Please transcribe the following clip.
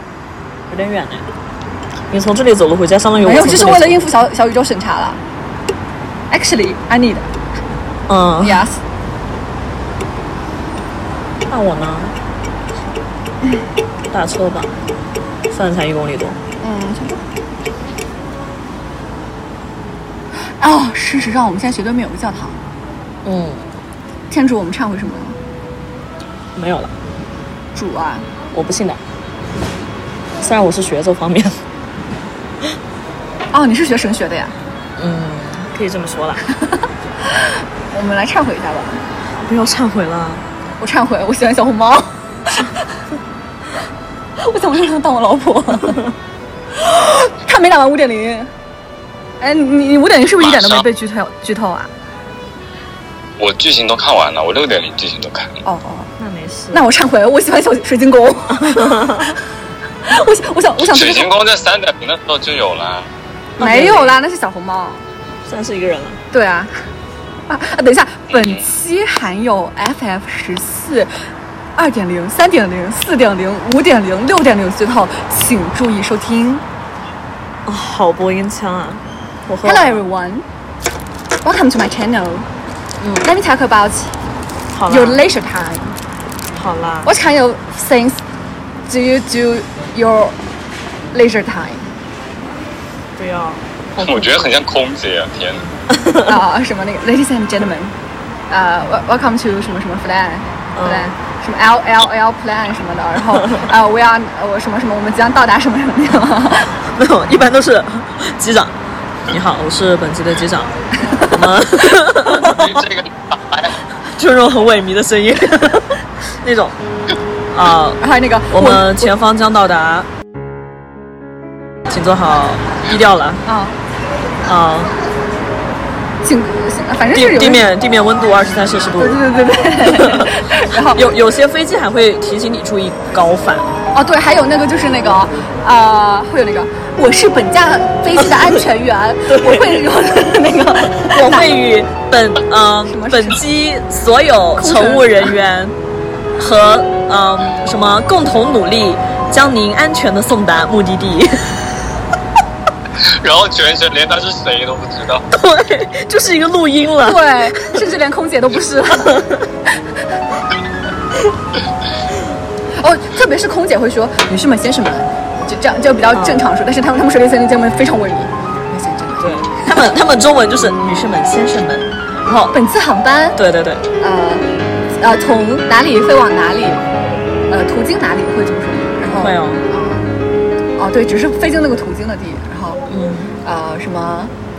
有点远哎。你从这里走路回家，相当于我没有，从这是里为了走应付小小宇宙审查了。Actually, I need. 嗯， Yes. 那我呢？打车吧，算才一公里多。嗯，差不多。哦，事实上，我们现在学对面有个教堂。嗯，天主，我们忏悔什么呢？没有了，主啊，我不信的。虽然我是学这方面，哦，你是学神学的呀？嗯，可以这么说啦。我们来忏悔一下吧。不要忏悔了，我忏悔，我喜欢小红帽。 我怎么让他当我老婆？ 看没打完五点零。哎，你你五点零是不是一点都没被剧透剧透啊？我剧情都看完了，我六点零剧情都看了。哦哦，那没事。那我忏悔，我喜欢小水晶宫。 我想我想我想水这晶个宫在三点零的时候就有了，没有啦，那是小红帽。算是一个人了。对啊，啊啊！等一下，本期含有 FF 十四、二点零、三点零、四点零、五点零、六点零剧透，请注意收听。啊、好播音腔啊！我喝 Hello everyone, welcome to my channel. Let me talk about 好啦 your leisure time. 好啦， What kind of things do you do your leisure time? 不要。 我觉得很像空姐啊！天哪，啊、什么那个 Ladies and Gentlemen，呃、w e l c o m e to 什么什么 Plan 嗯 Plan、什么 L L L Plan 什么的，然后啊、w e are 我什么什么，我们即将到达什么什么地方。 没有， 一般都是机长。你好，我是本期的机长。我 们这个哎，就是那种很萎靡的声音， 那种啊、还有那个我们前方将到达，请坐好，低调了啊、啊、请反正是地有地面地面温度二十三摄氏度对。对对对对， 然后有有些飞机还会提醒你注意高反，哦对，还有那个就是那个呃，会有那个我是本架飞机的安全员，我会有那个我会与 本呃什么本机所有乘务人员和嗯、呃、什么共同努力，将您安全的送达目的地。 然后全程连他是谁都不知道。对，就是一个录音了。对，甚至连空姐都不是了。哦，特别是空姐会说“女士们、先生们”，就这样就比较正常说，但是他们他们说这些那些们非常文明。对他们，他们中文就是女士们、先生们，然后本次航班对对对，呃呃从哪里飞往哪里，呃途经哪里会怎么说？然后会哦哦对，只是飞经那个途经的地，然后嗯，呃什么。